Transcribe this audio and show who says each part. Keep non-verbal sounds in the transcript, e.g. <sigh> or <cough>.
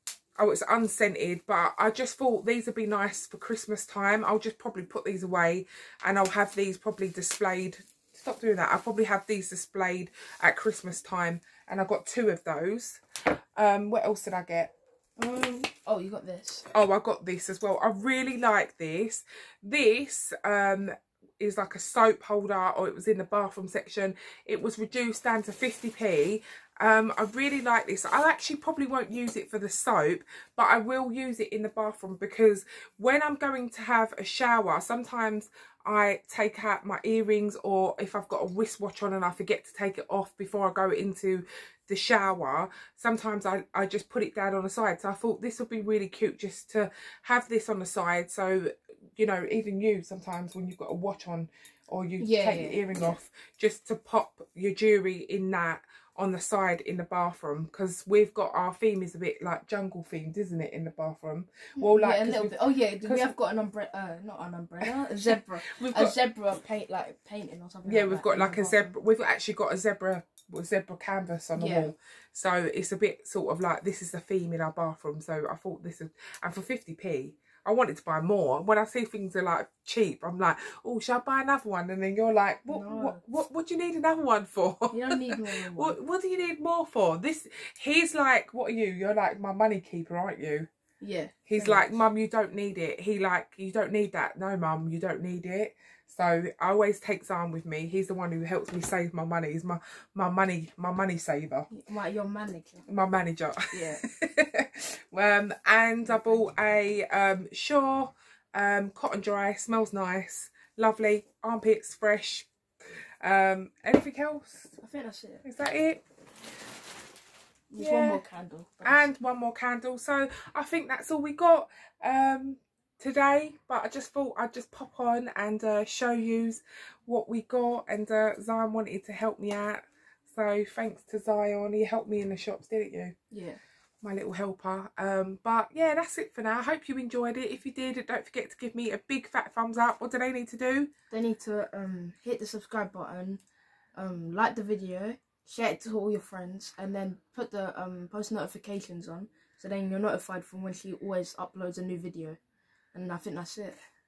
Speaker 1: Oh, it's unscented, but I just thought these would be nice for Christmas time. I'll just probably put these away and I'll have these probably displayed. Stop doing that. I'll probably have these displayed at Christmas time. And I got two of those. Um, what else did I get?
Speaker 2: Um, oh, you got this.
Speaker 1: Oh, I got this as well. I really like this. This um is like a soap holder or it was in the bathroom section. It was reduced down to 50p. Um, I really like this. I actually probably won't use it for the soap, but I will use it in the bathroom because when I'm going to have a shower, sometimes I take out my earrings or if I've got a wristwatch on and I forget to take it off before I go into the shower, sometimes I, I just put it down on the side. So I thought this would be really cute just to have this on the side. So, you know, even you sometimes when you've got a watch on or you
Speaker 2: Yeah,
Speaker 1: take
Speaker 2: yeah,
Speaker 1: your earring off, just to pop your jewellery in that on the side in the bathroom because we've got our theme is a bit like jungle themed, isn't it, in the bathroom? Well, like
Speaker 2: yeah, a little bit. Oh yeah, we have got an umbrella. Uh, not an umbrella. <laughs> A zebra.
Speaker 1: We've
Speaker 2: a
Speaker 1: got-
Speaker 2: zebra paint like painting or something.
Speaker 1: yeah,
Speaker 2: like
Speaker 1: we've got like a
Speaker 2: bathroom.
Speaker 1: zebra. We've actually got a zebra zebra canvas on the
Speaker 2: Yeah.
Speaker 1: wall, so it's a bit sort of like this is the theme in our bathroom. So I thought this is, and for fifty p. I wanted to buy more. When I see things are like cheap, I'm like, oh, shall I buy another one? And then you're like, what,
Speaker 2: No.
Speaker 1: what, what, what do you need another one for?
Speaker 2: You don't need more <laughs> one.
Speaker 1: What what do you need more for? This he's like, what are you? You're like my money keeper, aren't you?
Speaker 2: Yeah.
Speaker 1: He's like,
Speaker 2: much.
Speaker 1: Mum, you don't need it. He like, you don't need that. No, Mum, you don't need it. So I always take Zion with me. He's the one who helps me save my money. He's my my money my money saver,
Speaker 2: My, your manager.
Speaker 1: my manager.
Speaker 2: Yeah. <laughs>
Speaker 1: um, and I bought a um Sure um cotton dry. Smells nice, lovely. Armpits fresh. Um, anything else?
Speaker 2: I think that's it.
Speaker 1: Is that it?
Speaker 2: There's
Speaker 1: Yeah.
Speaker 2: one more candle.
Speaker 1: and one more candle. So I think that's all we got um, today. But I just thought I'd just pop on and uh, show you what we got. And uh, Zion wanted to help me out. So thanks to Zion, he helped me in the shops, didn't you?
Speaker 2: Yeah.
Speaker 1: My little helper. Um, but yeah, that's it for now. I hope you enjoyed it. If you did, don't forget to give me a big fat thumbs up. What do they need to do?
Speaker 2: They need to um hit the subscribe button, um like the video, share it to all your friends, and then put the um post notifications on, so then you're notified from when she always uploads a new video. And I think that's it.